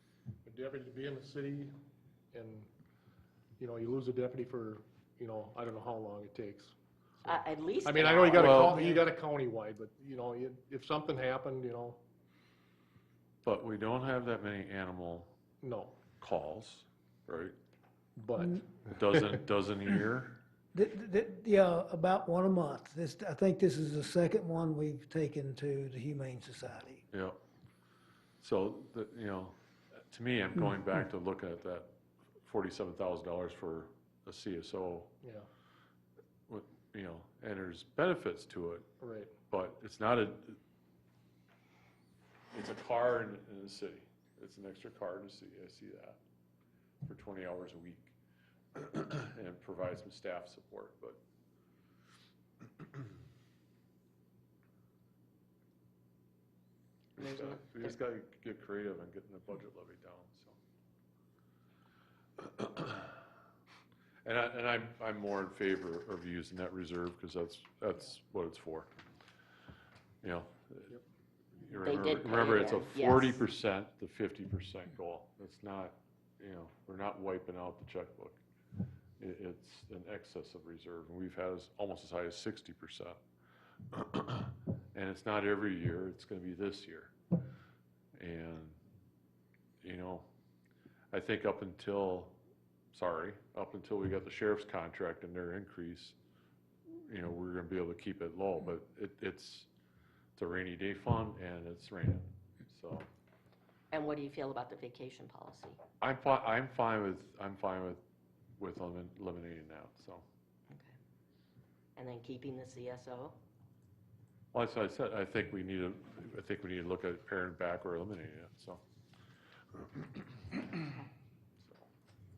a deputy to be in the city, and, you know, you lose a deputy for, you know, I don't know how long it takes. So- Uh, At least. I mean, I an know you got a, hour. Well- coun- you got a countywide, but, you know, you- if something happened, you know, But we don't have that many animal no, calls, right? but, Doesn't, doesn't a year? Th- th- th- Yeah, about one a month. This, I think this is the second one we've taken to the Humane Society. Yeah. So, the- you know, to me, I'm going back to looking at that forty-seven thousand dollars for a CSO, yeah, with, you know, and there's benefits to it, right, but it's not a, it's a car in, in the city. It's an extra car in the city, I see that, for twenty hours a week. And it provides some staff support, but we just gotta, we just gotta get creative and getting the budget levy down, so. And I, and I'm, I'm more in favor of using that reserve, because that's, that's what it's for. You know? you They remember- did pay Remember, it's a then, yes. forty percent to fifty percent goal. It's not, you know, we're not wiping out the checkbook. It, it's an excess of reserve, and we've had as- almost as high as sixty percent. And it's not every year, it's gonna be this year. And, you know, I think up until, sorry, up until we got the sheriff's contract and their increase, you know, we're gonna be able to keep it low, but it, it's, it's a rainy day fund and it's raining. So And what do you feel about the vacation policy? I'm fine, I'm fine with, I'm fine with, with elimin- eliminating that, so. Okay. And then keeping the CSO? Well, as I said, I think we need to, I think we need to look at paring back or eliminating it, so.